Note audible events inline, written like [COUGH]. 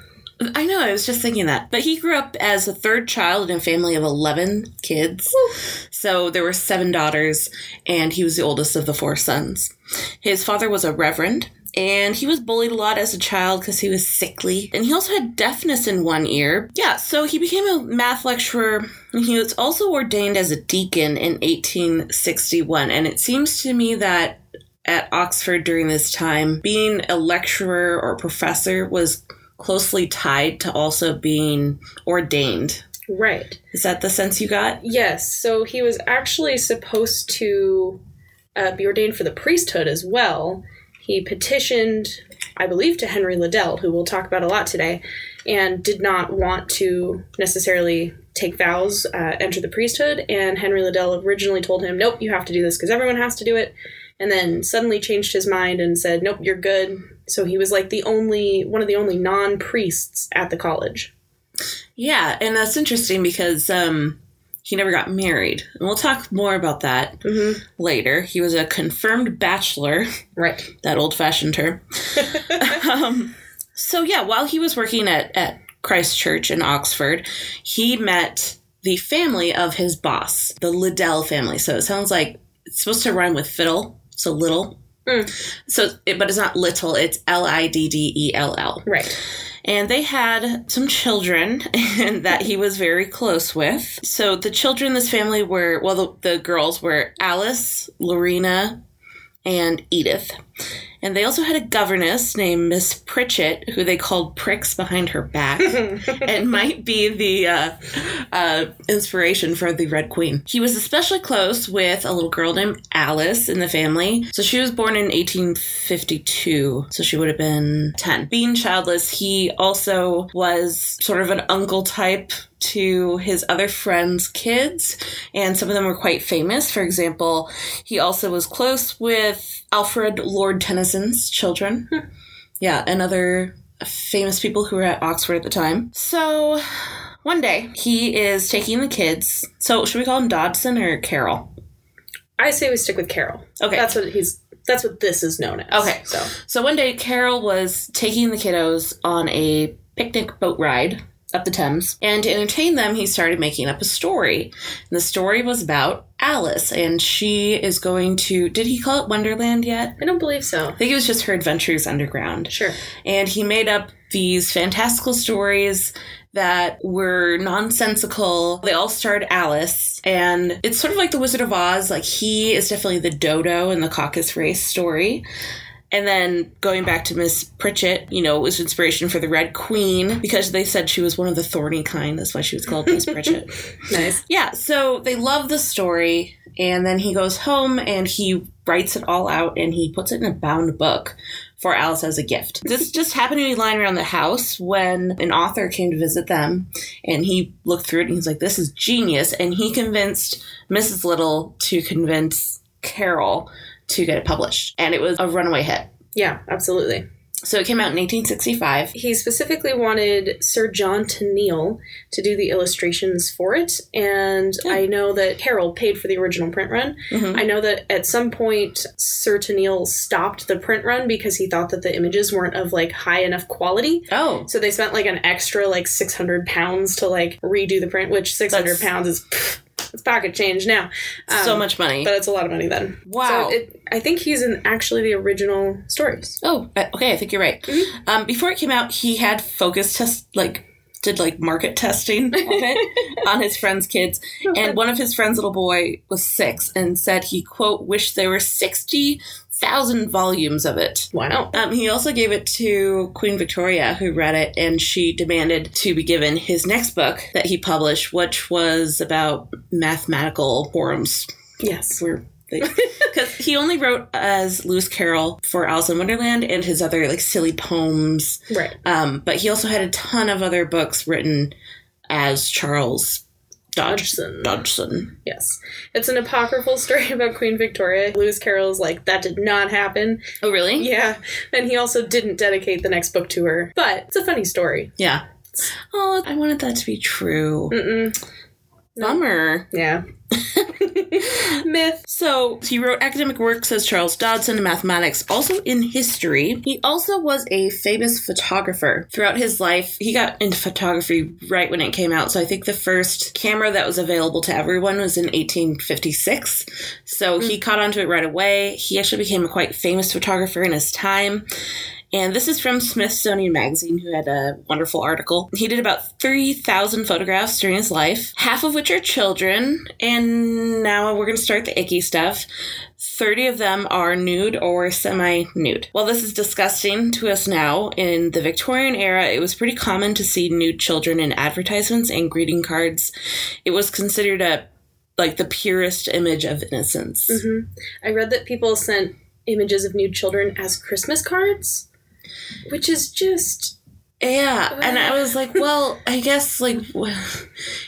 I know, I was just thinking that. But he grew up as the third child in a family of 11 kids. So there were seven daughters, and he was the oldest of the four sons. His father was a reverend, and he was bullied a lot as a child because he was sickly. And he also had deafness in one ear. Yeah, so he became a math lecturer, and he was also ordained as a deacon in 1861. And it seems to me that at Oxford during this time, being a lecturer or professor was closely tied to also being ordained. Right. Is that the sense you got? Yes, so he was actually supposed to uh, be ordained for the priesthood as well. He petitioned, I believe, to Henry Liddell, who we'll talk about a lot today, and did not want to necessarily take vows, uh, enter the priesthood. And Henry Liddell originally told him, nope, you have to do this because everyone has to do it. And then suddenly changed his mind and said, nope, you're good. So he was like the only, one of the only non priests at the college. Yeah, and that's interesting because um, he never got married. And we'll talk more about that Mm-hmm. later. He was a confirmed bachelor, Right. that old fashioned term. um, so, yeah, while he was working at, at Christ Church in Oxford, he met the family of his boss, the Liddell family. So it sounds like it's supposed to rhyme with fiddle, so little. Mm. So, it, but it's not little; it's L I D D E L L [LAUGHS] Right. and they had some children [LAUGHS] and that he was very close with. So the children in this family were well, the, the girls were Alice, Lorena, and Edith. And they also had a governess named Miss Pritchett, who they called pricks behind her back, and might be the uh, uh, inspiration for the Red Queen. He was especially close with a little girl named Alice in the family. So she was born in 1852, so she would have been 10. Being childless, he also was sort of an uncle type to his other friends' kids, and some of them were quite famous. For example, he also was close with Alfred Lord Tennyson's children. yeah, and other famous people who were at Oxford at the time. So one day he is taking the kids. So should we call him Dodson or Carol? I say we stick with Carol. Okay. That's what he's. That's what this is known as. Okay. So So one day, Carol was taking the kiddos on a picnic boat ride up the Thames, and to entertain them, he started making up a story. And the story was about Alice, and she is going to. Did he call it Wonderland yet? I don't believe so. I think it was just her adventures underground Sure. and he made up these fantastical stories that were nonsensical. They all starred Alice, and it's sort of like The Wizard of Oz. Like, he is definitely the dodo in the caucus race story. And then going back to Miss Pritchett, you know, it was inspiration for the Red Queen because they said she was one of the thorny kind. That's why she was called Miss Pritchett. Nice. Yeah, so they love the story, and then he goes home and he writes it all out and he puts it in a bound book for Alice as a gift. This just happened to be lying around the house when an author came to visit them, and he looked through it and he's like, This is genius. And he convinced Mrs. Little to convince Carol to get it published, and it was a runaway hit. Yeah. Absolutely. So it came out in 1865. He specifically wanted Sir John Tenniel to do the illustrations for it, and I know that Carol paid for the original print run. Mhm. I know that at some point Sir Tenniel stopped the print run because he thought that the images weren't of like high enough quality. Oh, So they spent like an extra like six hundred pounds to like redo the print, which six hundred That's- pounds is pff, it's pocket change now. Um, so much money. but it's a lot of money then. Wow. So it, I think he's in actually the original stories. Oh, uh, okay. I think you're right. Um, before it came out, he had focus test, like did like market testing of it on his friends' kids, and one of his friends' little boy was six and said he quote wished there were sixty thousand volumes of it. Wow. Um, he also gave it to Queen Victoria, who read it, and she demanded to be given his next book that he published, which was about mathematical forms Yes. were [LAUGHS] because he only wrote as Lewis Carroll for Alice in Wonderland and his other like silly poems. Right. Um, but he also had a ton of other books written as Charles Dodge- Hodgson. Dodgson. Yes. It's an apocryphal [LAUGHS] story about Queen Victoria. Lewis Carroll's like, that did not happen. [LAUGHS] Oh, really? Yeah. Yeah. And he also didn't dedicate the next book to her. But it's a funny story. Oh, I wanted that to be true. Mm-mm. Bummer. [LAUGHS] Yeah. Myth. So he wrote academic works as Charles Dodson in mathematics, also in history. He also was a famous photographer throughout his life. He got into photography right when it came out, so I think the first camera that was available to everyone was in 1856. So he caught onto it right away. He actually became a quite famous photographer in his time. And this is from Smithsonian Magazine, who had a wonderful article. He did about 3,000 photographs during his life, half of which are children. And now we're going to start the icky stuff. 30 of them are nude or semi nude. While this is disgusting to us now, in the Victorian era, it was pretty common to see nude children in advertisements and greeting cards. It was considered a like the purest image of innocence. hmm I read that people sent images of nude children as Christmas cards, which is just Yeah, and I was like, well, I guess like [LAUGHS]